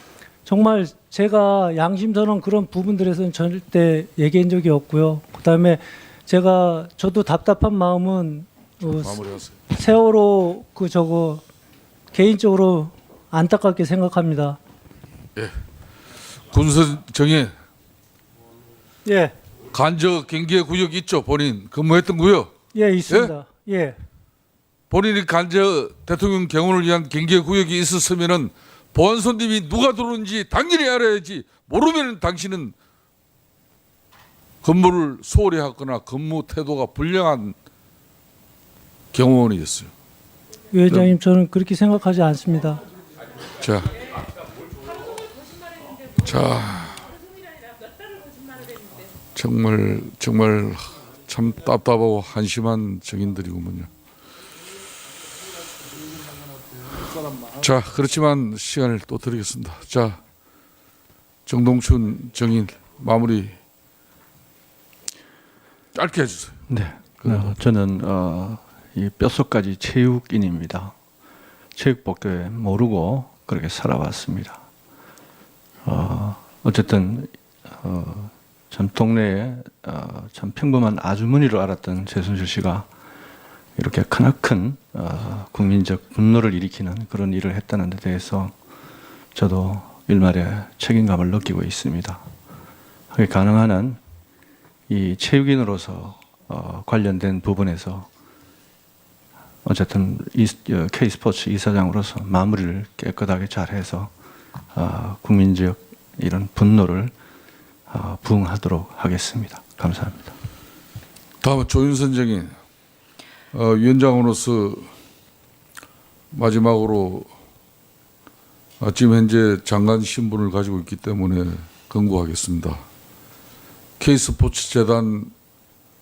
정말 제가 양심 선언 그런 부분들에서는 절대 얘기한 적이 없고요. 그다음에 제가 저도 답답한 마음은 어. 세월호 그 저거 개인적으로 안타깝게 생각합니다. 군선 정인 예, 간저 경계 구역 있죠? 본인 근무했던 구역. 예 있습니다. 예, 본인이 간저 대통령 경호를 위한 경계 구역이 있었으면은 보안 손님이 누가 들어오는지 당연히 알아야지 모르면 당신은 근무를 소홀히 하거나 근무 태도가 불량한 경호원이었어요. 위원장님 저는 그렇게 생각하지 않습니다. 자, 자, 정말 정말 참 답답하고 한심한 정인들이구먼요. 자, 그렇지만 시간을 또 드리겠습니다. 자, 정동춘 정인 마무리 짧게 해주세요. 네. 그- 어, 저는 어, 이 뼛속까지 체육인입니다. 체육복도에 모르고 그렇게 살아왔습니다. 어, 어쨌든 어, 참 동네에 어, 참 평범한 아주머니로 알았던 최순실 씨가 이렇게 크나큰 어, 국민적 분노를 일으키는 그런 일을 했다는 데 대해서 저도 일말의 책임감을 느끼고 있습니다. 가능한 한이 체육인으로서 어, 관련된 부분에서 어쨌든 이, 어, K 스포츠 이사장으로서 마무리를 깨끗하게 잘해서 어, 국민적 이런 분노를 어, 부응하도록 하겠습니다. 감사합니다. 다음은 조윤선 정인 어, 위원장으로서 마지막으로 아, 지금 현재 장관 신분을 가지고 있기 때문에 권고하겠습니다. K스포츠 재단